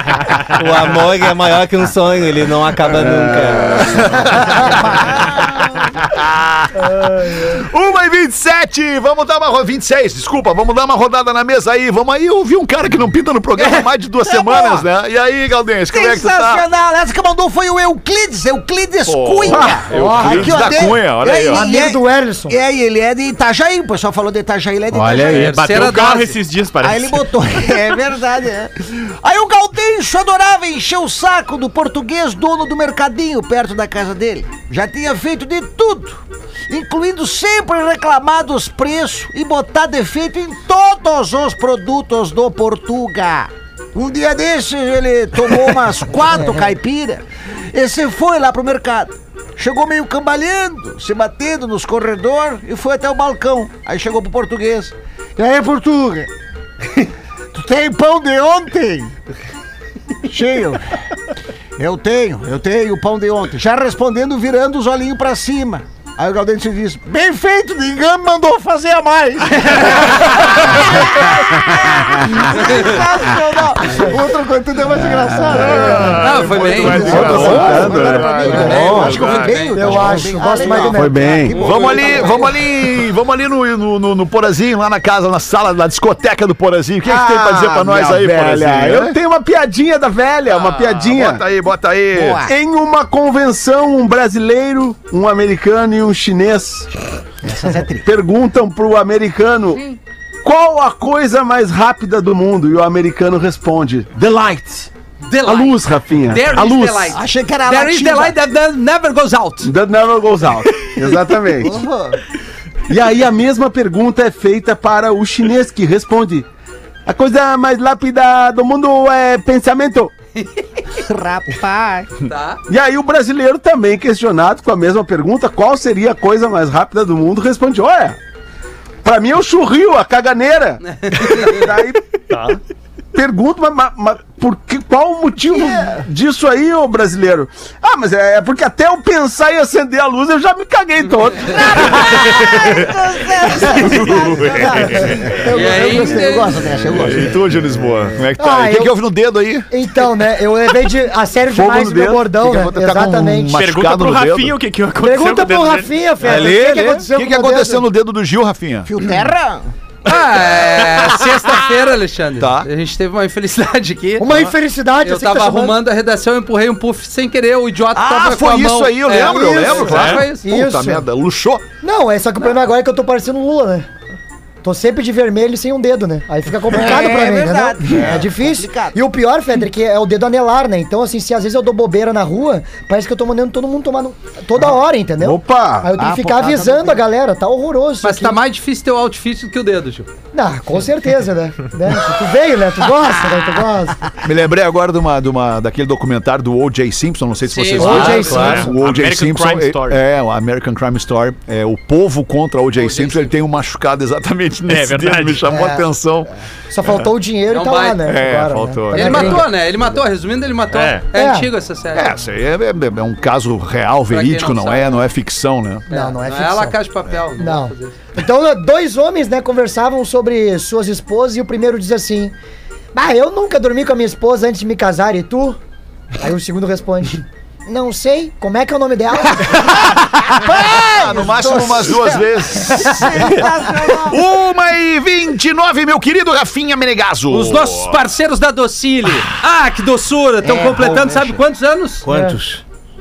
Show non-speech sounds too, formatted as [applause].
o amor é maior que um sonho, ele não É. acaba nunca. 1 e 27, vamos dar uma rodada. 26, desculpa, vamos dar uma rodada na mesa aí. Vamos aí ouvir um cara que não pinta no programa há mais de duas semanas, né? E aí, Galdense, como é que tu tá? Sensacional! Essa que mandou foi o Euclides, Euclides Pô, Cunha. Euclides Aqui, ó, da de- Cunha, olha aí, é, ó. ele Amigo é- do Ellison. É, e ele é de Itajaí, o pessoal falou de Itajaí, ele é de Olha Itajaí. aí. Bateu Terceira o carro dose. esses dias, Aí parece. ele botou, [laughs] é verdade, é. Aí o Gaudêncio adorava encher o saco do português dono do mercadinho perto da casa dele. Já tinha feito de tudo tudo, incluindo sempre reclamar dos preços e botar defeito em todos os produtos do Portuga. Um dia desses ele tomou [laughs] umas quatro caipiras e se foi lá pro mercado. Chegou meio cambalhando, se batendo nos corredores e foi até o balcão. Aí chegou pro português. E aí, Portuga? Tu tem pão de ontem? Cheio. Eu tenho, eu tenho o pão de ontem. Já respondendo, virando os olhinhos pra cima. Aí o Gaudêncio disse: Bem feito, ninguém me mandou fazer a mais. Sensacional. Outra coisa tudo é mais engraçado. Ah, foi bem. É. né? Acho que eu fui bem. Eu acho, eu gosto mais do Neto. Foi bem. Ah, Vamos ali, vamos ali, vamos ali no, no, no, no Porazinho, lá na casa, na sala, na discoteca do Porazinho. O que, é que tem pra dizer pra nós Ah, minha aí, né? velha, Porazinho? Eu tenho uma piadinha da velha, uma piadinha. Bota aí, bota aí. Em uma convenção, um brasileiro, um americano e um chinês é perguntam pro americano qual a coisa mais rápida do mundo e o americano responde: The light. The A light. luz, Rafinha. There a is luz. the light. Achei que era There is the latinha. light that never goes out. That never goes out. [laughs] Exatamente. E aí a mesma pergunta é feita para o chinês que responde: A coisa mais rápida do mundo é pensamento. [laughs] Rapaz. Tá. E aí o brasileiro também questionado com a mesma pergunta, qual seria a coisa mais rápida do mundo, responde: "Olha, pra mim é o churril, a caganeira". Daí Pergunto, mas, mas- mas por que, qual o motivo disso aí, ô brasileiro? Ah, mas é, é porque até eu pensar em acender a luz eu já me caguei todo. [laughs] Eu, E aí, eu gostei, eu gosto dessa, eu gosto. E tu, Gil Lisboa, como é que tá? Ah, E o que, eu- que houve no dedo aí? Então, né, eu levei de, a sério Fogo demais no o meu dedo, bordão, fica- né? tá com Exatamente. uma- Pergunta Machucado pro no dedo. Rafinha o que, que aconteceu com Pergunta o dedo pro dele. Rafinha, Fera. lê, O que, lê. aconteceu O que, que com o meu aconteceu dedo? no dedo do Gil, Rafinha? Fio terra? Ah, é sexta-feira, Alexandre. Tá. A gente teve uma infelicidade aqui. Uma infelicidade, Eu assim que tava tá chamando. arrumando a redação, eu empurrei um puff sem querer, o idiota Ah, tava foi tá com a isso mão. aí, eu lembro, eu lembro, claro. Foi isso. É Isso. Puta merda, luxou. Não, é só que o problema agora é que eu tô parecendo um Lula, né? Tô sempre de vermelho e sem um dedo, né? Aí fica complicado É pra mim, verdade. né? É, difícil. E o pior, Fedra, que é o dedo anelar, né? Então, assim, se às vezes eu dou bobeira na rua, parece que eu tô mandando todo mundo tomar no... Ah. toda hora, entendeu? Aí Opa! eu tenho que Ah, pô, ficar tá, tá avisando bem. a galera, tá horroroso. Mas isso tá aqui. mais difícil teu outfit do que o dedo, Gil. Ah, com certeza, né? Né? Tu veio, né? Tu gosta, né? Tu gosta. Me lembrei agora de uma, de uma- dadaquele documentário do O.J. Simpson, não sei se Sim, vocês claro, viram. claro. O O.J. American Simpson. Crime é- Story. É, o American Crime Story. É, o povo contra O.J. Simpson, ele tem um machucado exatamente nesse verdade. dedo, me chamou a atenção. É. Só faltou o dinheiro Não e tá vai. lá, né? É, né? faltou. Tá Ele na gringa. matou, né? Ele matou, resumindo, ele matou. É. É, É. antigo essa série. É, isso aí é, é- é um caso real, quem verídico, não não, sabe. é, não é ficção, né? Não, não é Não é La ficção. Casa de Papel. Não. vou fazer isso. Então, né, dois homens, né, conversavam sobre suas esposas e o primeiro diz assim: Bah, eu nunca dormi com a minha esposa antes de me casar, e tu? Aí o segundo responde: Não sei, como é que é o nome dela? É, Ah, no máximo [laughs] umas duas vezes. [laughs] Uma e vinte e nove, meu querido Rafinha Menegaso. Os nossos parceiros da Docile. Ah, que doçura! É, Estão completando, sabe quantos anos? Quantos?